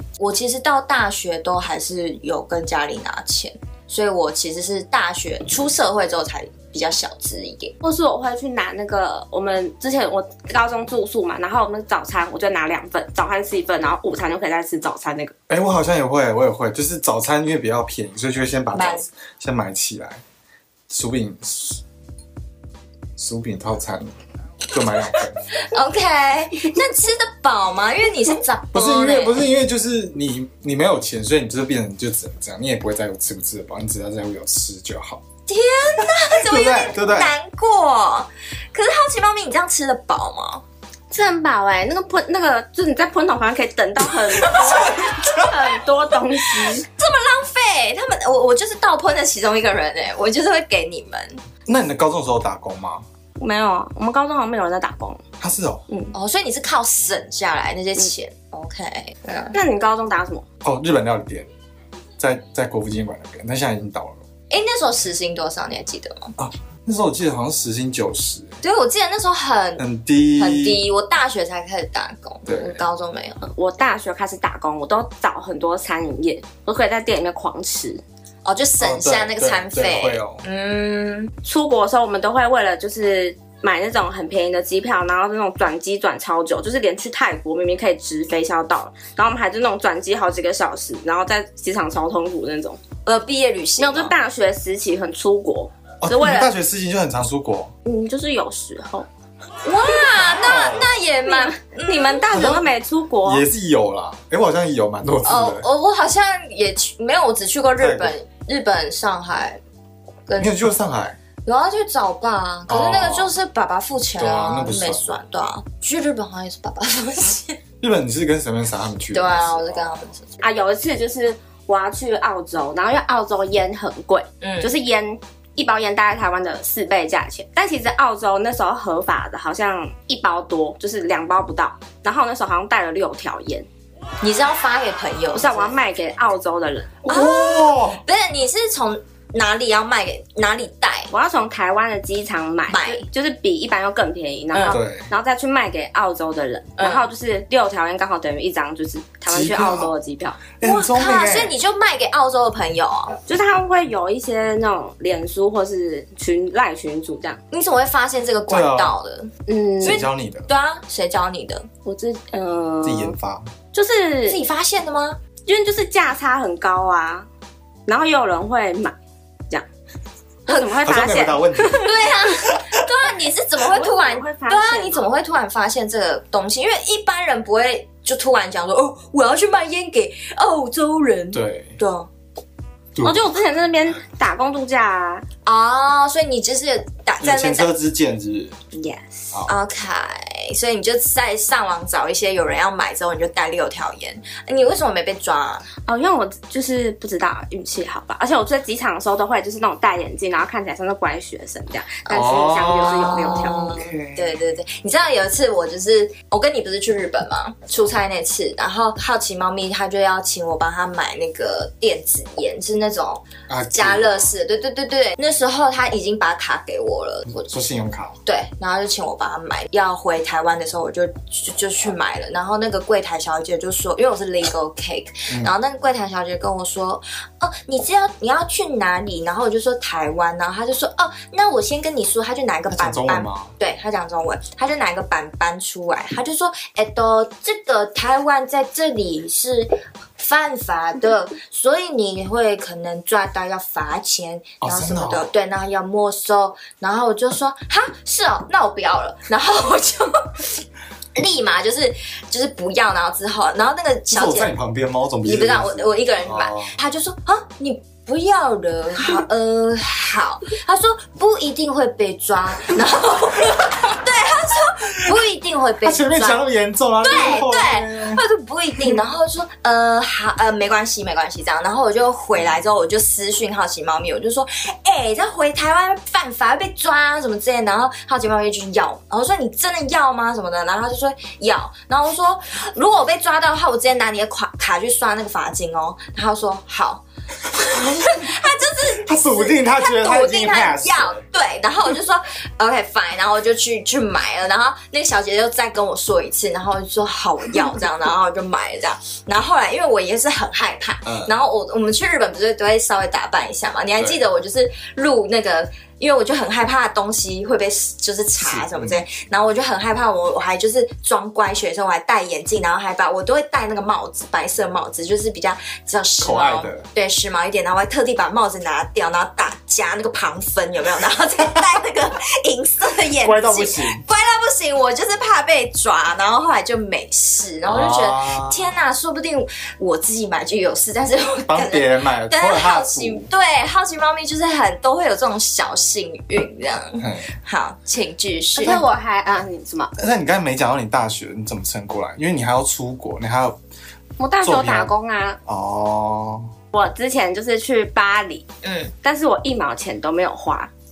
我其实到大学都还是有跟家里拿钱，所以我其实是大学出社会之后才比较小资一点。或是我会去拿那个我们之前我高中住宿嘛，然后我们早餐我就拿两份，早餐吃一份，然后午餐就可以再吃早餐那个。哎、我好像也会，我也会，就是早餐因为比较便宜，所以就会先把早买先买起来，薯饼薯薯饼套餐就买两份。 OK，那吃得饱吗？因为你是长不辈是因为不是因为就是你你没有钱，所以你就是变成就只能这样，你也不会在乎吃不吃得饱，你只要在乎有吃就好，对怎不么有对？对不对？难过？可是好奇猫咪，你这样吃得饱吗？吃很饱哎、那个喷那个就是你在喷筒旁边可以等到很多很多东西。浪费他们，我我就是倒喷的其中一个人哎、我就是会给你们那你的高中的时候打工吗？没有啊，我们高中好像没有人在打工。他是哦哦，所以你是靠省下来那些钱。OK，嗯，那你高中打什么？哦，日本料理店，在在国父纪念馆那边，但现在已经倒了。哎、那时候时薪多少？你还记得吗？那时候我记得好像时薪九十，对，我记得那时候很很低，很。低，我大学才开始打工，嗯对我高中没有。我大学开始打工，我都找很多餐饮业，我可以在店里面狂吃。哦，就省下那个餐哦对对费对会哦。嗯，出国的时候，我们都会为了就是买那种很便宜的机票，然后那种转机转超久，就是连去泰国明明可以直飞就要到了，然后我们还就那种转机好几个小时，然后在机场超痛苦那种。呃，毕业旅没行有，吗就大学时期很出国，哦，只为了你大学事情就很常出国，嗯，就是有时候哇，那那也你蛮们 你们大学都没出国，哦也是有啦。哎、我好像有蛮多次哦，的。我我好像也去没有，我只去过日泰本、日本、上海，跟你有去过上海？有啊去找爸，可是那个就是爸爸付钱对啊那不就没算算对啊。去日本好像也是爸爸付钱，日本你是跟沈曼莎他们去的对吗？啊，我就跟他们说，啊，有一次就是我要去澳洲，然后因为澳洲烟很贵，嗯，就是烟一包烟大概台湾的四倍价钱，但其实澳洲那时候合法的好像一包多，就是两包不到。然后我那时候好像带了六条烟，你是要发给朋友，不是啊、我要吗？卖给澳洲的人，哦，不是，你是从哪里要卖给哪里带？我要从台湾的机场买，买就就是比一般又更便宜，啊然后、对，然后再去卖给澳洲的人，嗯然后就是六条烟刚好等于一张就是台湾去澳洲的机票，哎很聪明哎、所以你就卖给澳洲的朋友哦。就是他们会有一些那种脸书或是群赖群主这样，你怎么会发现这个管道的？嗯，谁教你的？对啊，谁教你的？我自嗯、自己研发。就是自己发现 的吗？因为就是价差很高啊，然后也有人会买，这样，我怎么会好发像没现有？答问 题。对啊，对啊，你是怎么会突然我怎么会发对啊，现你怎么会突然发现这个东西？因为一般人不会就突然讲说，哦，我要去卖烟给澳洲人。对，对啊，对我就我之前在那边打工度假啊啊，所以你就是打有在那前边打车之鉴是不是？ ，yes， OK，所以你就在上网找一些有人要买之后，你就带六条烟。你为什么没被抓、啊？哦，因为我就是不知道运气好吧，而且我在机场的时候都会就是那种戴眼镜，然后看起来像是乖学生这样，但是实际上就是有六条。哦 OK 对对对，你知道有一次我就是我跟你不是去日本吗？出差那次，然后好奇猫咪它就要请我帮它买那个电子烟，是那种啊，加热式的。对对对对，那时候它已经把卡给我了，我说信用卡，对，然后就请我帮他买。要回台湾的时候，我就就就去买了。然后那个柜台小姐就说，因为我是 legal cake，、然嗯后那个柜台小姐跟我说，哦，你知道你要去哪里？然后我就说台湾，然后她就说，哦，那我先跟你说，她就拿一个他板讲中文板。吗？对她讲中文，她就拿一个板搬出来，她就说：“哎、都这个台湾在这里是犯法的，所以你会可能抓到要罚钱，哦然后什么真的，的哦对，然后要没收，然后我就说哈是哦，那我不要了，然后我就 立马就是就是不要，然后之后，然后那个是小我姐在你旁边吗？我总你不知道，我我一个人买哦，他就说啊，你不要了，好，呃，好，他说不一定会被抓，然后对他说不一定会被他抓，前面讲那么严重啊，对对，他说不一定，然后说呃好呃没关系没关系这样，然后我就回来之后我就私讯好奇猫咪，我就说哎、这回台湾犯法会被抓啊什么之类的，然后好奇猫咪就要，然后我说你真的要吗什么的，然后他就说要，然后我说如果我被抓到的话，我直接拿你的卡卡去刷那个罚金哦，然后他说好，他笃定他觉得他已笃经定他 pass 要了。对，然后我就说 OK fine，然后我就去去买了，然后那个小姐又再跟我说一次，然后我就说好我要这样，然后我就买了这样，然后后来因为我也是很害怕，嗯然后我我们去日本不是都会稍微打扮一下嘛，你还记得我就是录那个。因为我就很害怕东西会被就是查是什么之类，然后我就很害怕我，我还就是装乖学生，我还戴眼镜，然后还把我都会戴那个帽子，白色帽子，就是比较比较时可爱髦的，对，时髦一点，然后我还特地把帽子拿掉，然后打夹那个旁分有没有，然后再戴那 个银色的眼镜，乖到不行，乖到不行，我就是怕被抓，然后后来就没事，然后我就觉得、啊天哪，说不定我自己买就有事，但是我帮感别觉。人买了，但托是了他好的奇福，对好奇猫咪就是很都会有这种小幸运这样。嗯好，请继续。而且我还啊，你什么？那你刚才没讲到你大学你怎么撑过来，因为你还要出国，你还要我大学有打工啊，哦，我之前就是去巴黎，嗯，但是我一毛钱都没有花，